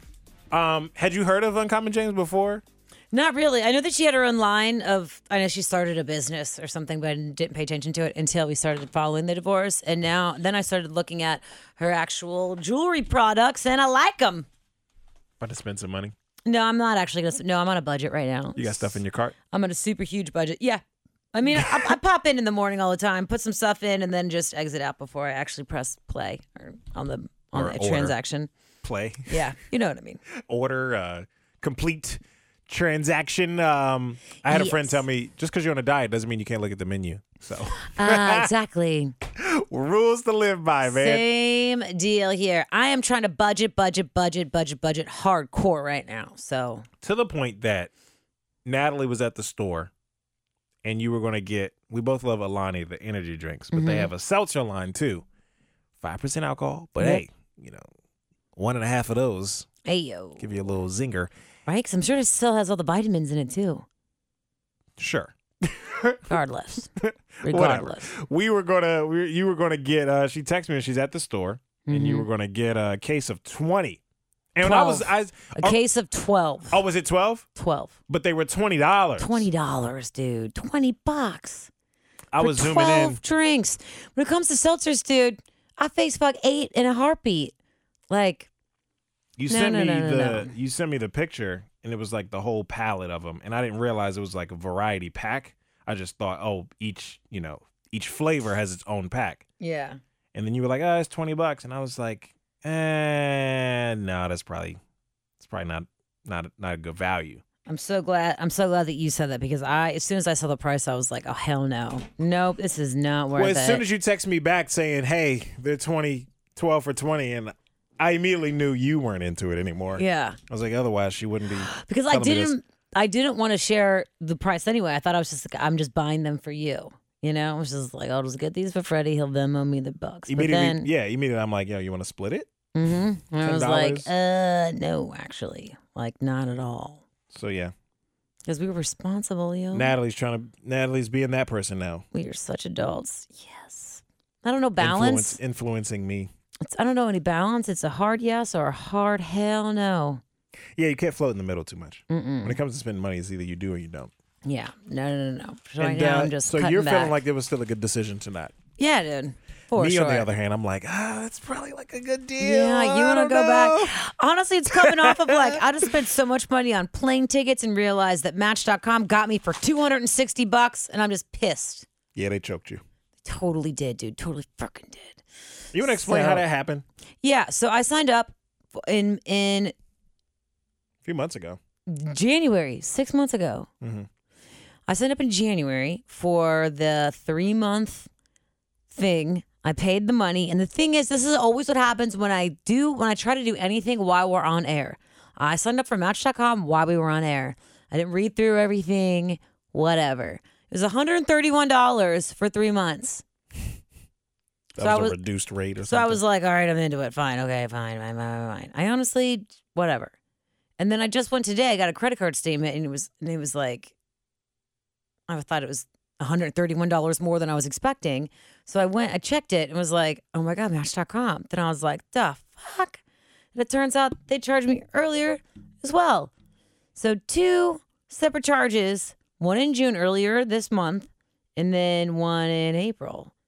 Um, had you heard of Uncommon James before? Not really. I know that she had her own line of. I know she started a business or something, but I didn't pay attention to it until we started following the divorce. And now, then I started looking at her actual jewelry products, and I like them. About to spend some money. No, I'm not actually gonna. No, I'm on a budget right now. You got stuff in your cart. I'm on a super huge budget. Yeah. I mean, I, I pop in in the morning all the time, put some stuff in, and then just exit out before I actually press play or on the on Or the order. transaction. Play, Yeah, you know what I mean. order, uh, complete transaction. Um, I had a friend Yes. tell me just because you're on a diet doesn't mean you can't look at the menu. So Uh, exactly. rules to live by, man. Same deal here. I am trying to budget, budget, budget, budget, budget hardcore right now. So to the point that Natalie was at the store and you were going to get, we both love Alani, the energy drinks, but Mm-hmm. they have a seltzer line too. 5% alcohol, but Yep. hey, you know, one and a half of those ayo. give you a little zinger. Right? Because I'm sure it still has all the vitamins in it too. Sure. Regardless. Whatever. Regardless. We were going to, we, you were going to get, uh, she texted me and she's at the store and Mm-hmm. you were going to get a case of 20. And when I was, I, Twelve. A case of 12. oh, was it 12? 12. But they were $20. $20, dude. 20 bucks. I for was 12 zooming in. drinks. When it comes to seltzers, dude, I face fuck eight in a heartbeat. Like, You No, sent no, me no, no, the no. you sent me the picture, and it was like the whole palette of them, and I didn't realize it was like a variety pack. I just thought, oh, each you know each flavor has its own pack, yeah. and then you were like, oh, it's twenty bucks, and I was like, eh, no, that's probably it's probably not not not a good value. I'm so glad. I'm so glad that you said that because I, as soon as I saw the price, I was like, "Oh hell no, nope, this is not worth well, as it." soon as you text me back saying, hey, they're 20, 12 for twenty, and I immediately knew you weren't into it anymore. yeah, I was like, otherwise she wouldn't be because I telling me this. didn't, I didn't want to share the price anyway. I thought I was just, like, I'm just buying them for you. You know, I was just like, I'll just get these for Freddie. He'll Venmo me the bucks. But Immediately, then, yeah, immediately, I'm like, yo, you want to split it? mhm. And I was like, $10. uh, no, actually, like not at all, So yeah, because we were responsible, yo. Natalie's trying to. Natalie's being that person now. we are such adults. Yes, I don't know balance. Influence, influencing me. It's, I don't know any balance. It's a hard yes or a hard hell no. Yeah, you can't float in the middle too much. Mm-mm. When it comes to spending money, it's either you do or you don't. Yeah. No, no, no, no. So right And, now uh, I'm just so cutting you're back. feeling like there was still a good decision to not. yeah, dude. For me sure. on the other hand, I'm like, ah, that's probably like a good deal. yeah, you want to go back? Honestly, it's coming off of like I just spent so much money on plane tickets and realized that Match.com got me for 260 bucks, and I'm just pissed. Yeah, they choked you. Totally did, dude. Totally freaking did. You want to explain So- how that happened Yeah. So I signed up in in a few months ago? January, six months ago. Mm-hmm. I signed up in January for the three month thing. I paid the money. And the thing is, this is always what happens when I do, when I try to do anything while we're on air. I signed up for Match.com while we were on air. I didn't read through everything, whatever. It was $131 for three months. That So I was, was- a reduced rate or So something. I was like, all right, I'm into it. Fine. Okay, fine. Fine, fine, fine. fine. I honestly, whatever. And then I just went today. I got a credit card statement and it was, and it was like, I thought it was $131 more than I was expecting. So I went, I checked it and was like, oh my God, Match.com. Then I was like, the fuck? And it turns out they charged me earlier as well. So two separate charges, one in June earlier this month, and then one in April.